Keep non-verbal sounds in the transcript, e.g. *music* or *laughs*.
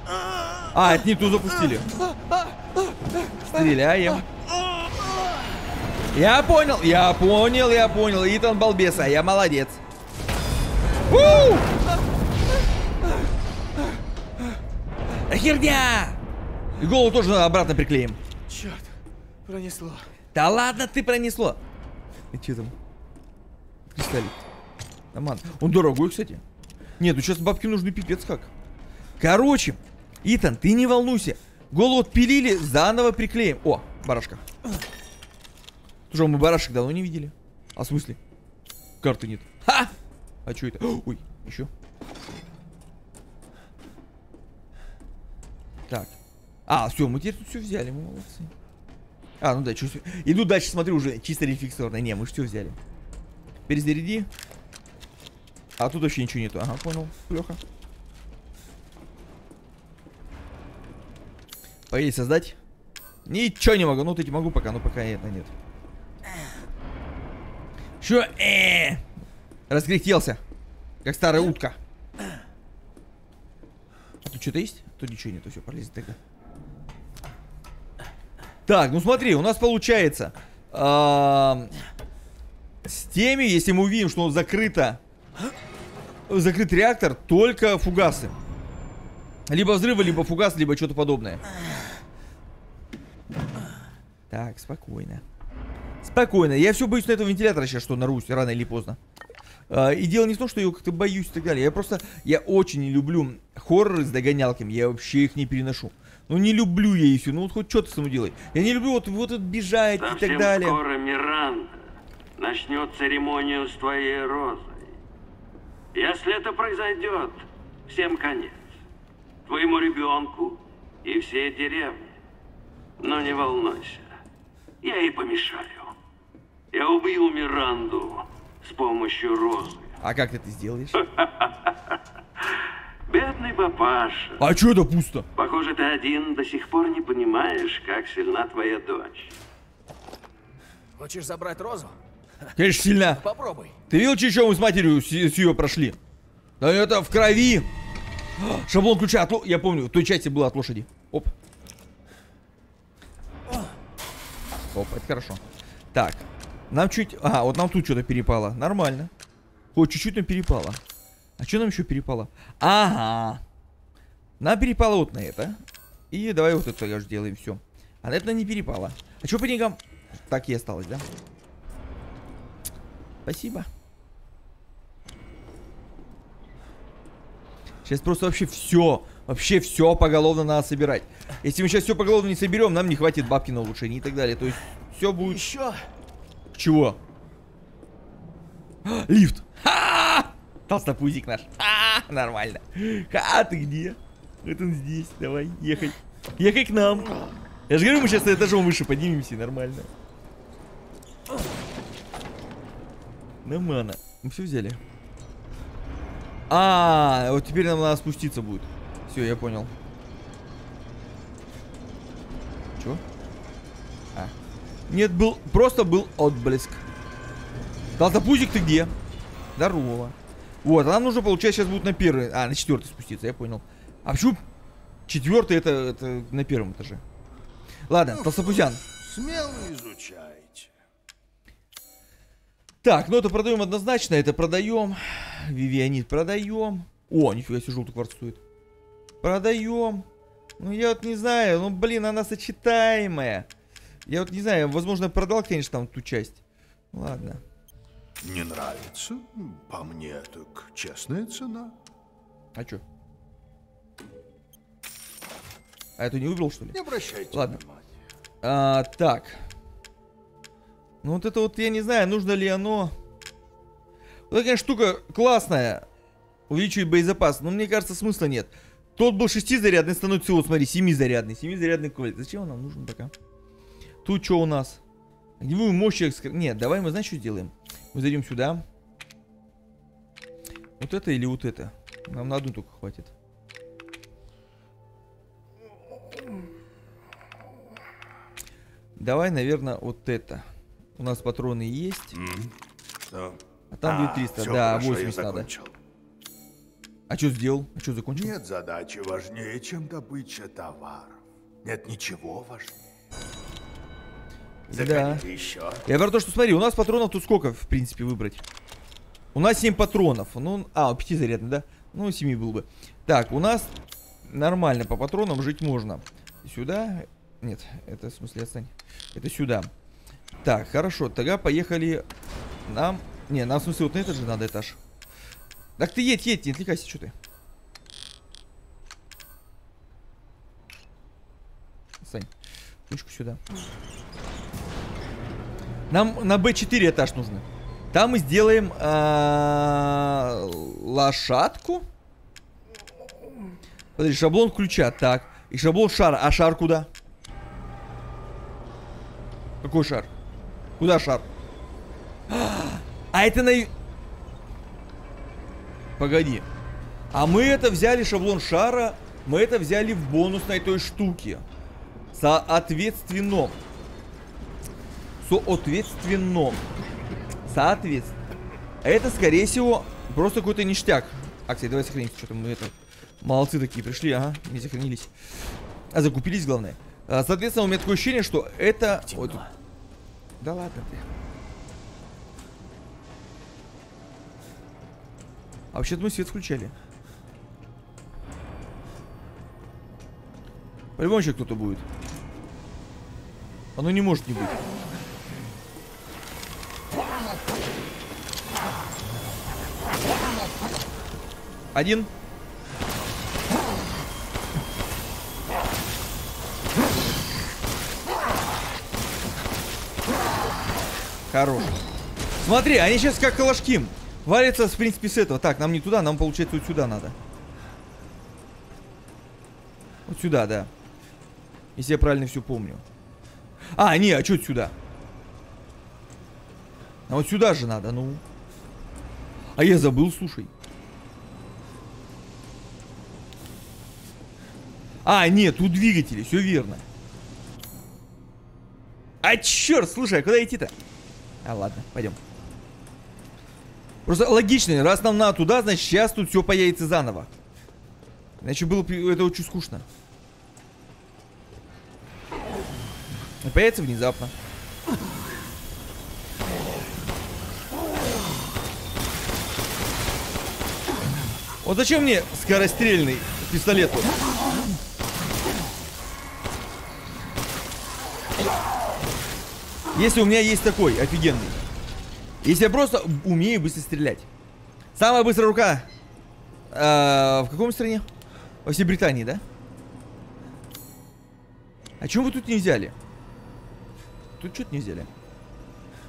А, это не ту запустили. Стреляем. Я понял, я понял, я понял. Итан балбеса, я молодец. У! Херня! И голову тоже обратно приклеим. Черт, пронесло. Да ладно, ты пронесло. И че там? Кристаллик. Нормально. Он дорогой, кстати. Нет, ну сейчас бабки нужны пипец как. Короче, Итан, ты не волнуйся. Голову отпилили, заново приклеим. О, барашка. Слушай, мы барашек давно не видели. А в смысле? Карты нет. Ха! А что это? *gasps* Ой, еще. Так. А, все, мы теперь тут все взяли, мы молодцы. А, ну да, всё- Иду дальше, смотрю, уже чисто рефлексорно. Не, мы все взяли. Перезаряди. А тут вообще ничего нету. Ага, понял. Плохо. Поедь создать. Ничего не могу. Ну, вот эти могу пока, но пока это нет. Чё? Э Раскряхтелся. Как старая утка. А тут что-то есть? Тут ничего нету. Все, полезет тогда. Так, ну смотри, у нас получается ам, с теми, если мы увидим, что он закрыто, закрыт реактор, только фугасы. Либо взрывы, либо фугас, либо что-то подобное. Так, спокойно. Спокойно. Я все боюсь на этого вентилятора сейчас, что нарусь рано или поздно. А, и дело не в том, что я как-то боюсь и так далее. Я просто, я очень не люблю хорроры с догонялками. Я вообще их не переношу. Ну не люблю я все. Ну вот хоть что-то со мной делай. Я не люблю вот, вот это бежать и так Совсем далее. скоро Миранда начнет церемонию с твоей розой. Если это произойдет, всем конец. Твоему ребенку и всей деревне. Но не волнуйся, я ей помешаю. Я убью Миранду с помощью розы. А как ты это сделаешь? *laughs* Бедный папаша. А чё это пусто? Похоже, ты один до сих пор не понимаешь, как сильна твоя дочь. Хочешь забрать розу? Конечно, сильно. Попробуй. Ты видел, что мы с матерью с, с ее прошли? Да это в крови. *gasps* Шаблон ключа от ло- Я помню, в той части было от лошади. Оп. Оп, это хорошо. Так. Нам чуть... А, вот нам тут что-то перепало. Нормально. Ой, чуть-чуть нам перепало. А что нам еще перепало? Ага. Нам перепало вот на это. И давай вот это тоже сделаем, все. А на это не перепало. А что по деньгам? Так и осталось, да? Спасибо. Сейчас просто вообще все, вообще все поголовно надо собирать. Если мы сейчас все поголовно не соберем, нам не хватит бабки на улучшение и так далее. То есть все будет... Еще? Чего? А, Лифт. Толстопузик наш. *laughs* А, нормально. А, ты где? Вот он здесь. Давай, ехай. Ехай к нам. Я же говорю, мы сейчас на этажом выше поднимемся, нормально. Нормально. Мы все взяли. А, вот теперь нам надо спуститься будет. Все, я понял. Чего? А. Нет, был, просто был отблеск. Толстопузик, ты где? Здорово. Вот, а нам нужно, получается, сейчас будет на первый, а, на четвертый спуститься, я понял. А почему четвертый это, это на первом этаже? Ладно, Толстопузян. Смело изучайте. Так, ну это продаем однозначно, это продаем. Вивианит продаем. О, нифига себе, желтый кварц стоит. Продаем. Ну я вот не знаю, ну блин, она сочетаемая. Я вот не знаю, возможно, продал, конечно, там ту часть. Ладно. Не нравится? По мне, так честная цена. А чё? А эту не выбрал, что ли? Не обращайте Ладно. внимания. А, так. Ну вот это вот, я не знаю, нужно ли оно... Вот такая штука классная. Увеличивает боезапас. Но мне кажется, смысла нет. Тот был 6-зарядный, становится, вот смотри, 7-зарядный. 7-зарядный квалит. Зачем он нам нужен пока? Тут что у нас? Огневую мощь... экскр- Нет, давай мы, знаешь, что сделаем? Мы зайдем сюда. Вот это или вот это? Нам на одну только хватит. Давай, наверное, вот это. У нас патроны есть. Что? А там будет 300. всё да, хорошо, 80 я надо. закончил. А что сделал? А что закончил? Нет задачи важнее, чем добыча товаров. Нет ничего важнее. Да. Заходите еще. Я про то, что смотри, у нас патронов тут сколько, в принципе, выбрать? У нас 7 патронов. Ну, а, 5 зарядный, да? Ну, 7 был бы. Так, у нас нормально по патронам жить можно. Сюда. Нет, это в смысле отстань. Это сюда. Так, хорошо, тогда поехали. Нам. Не, нам в смысле вот на этот же надо этаж. Так ты едь, едь, не отвлекайся, что ты. Сань, ручку сюда. Нам на Б4 этаж нужно. Там мы сделаем а, лошадку. Подожди, шаблон ключа. Так. И шаблон шара. А шар куда? Какой шар? Куда шар? А это на... Погоди. А мы это взяли, шаблон шара, мы это взяли в бонусной той штуке. Соответственно. Соответственно. Соответственно. Это, скорее всего, просто какой-то ништяк. А, кстати, давай сохранимся. Что-то мы это... Молодцы такие пришли, ага. Не сохранились. А закупились, главное. А, соответственно, у меня такое ощущение, что это... Ой, тут- Да ладно ты. А вообще-то мы свет включали. По-любому еще кто-то будет. Оно не может не быть. Один. Хорош. Смотри, они сейчас как колошки. Валится, в принципе, с этого. Так, нам не туда, нам, получается, вот сюда надо. Вот сюда, да. Если я правильно все помню. А, не, а что сюда? А вот сюда же надо, ну. А я забыл, слушай. А, нет, тут двигатели, все верно. А черт, слушай, а куда идти-то? А, ладно, пойдем. Просто логично, раз нам надо туда, значит сейчас тут все появится заново. Иначе было бы это очень скучно. И появится внезапно. Вот зачем мне скорострельный пистолет? Вот? Если у меня есть такой офигенный. Если я просто умею быстро стрелять. Самая быстрая рука. Э, в каком стране? Во всей Британии, да? А чего вы тут не взяли? Тут что-то не взяли.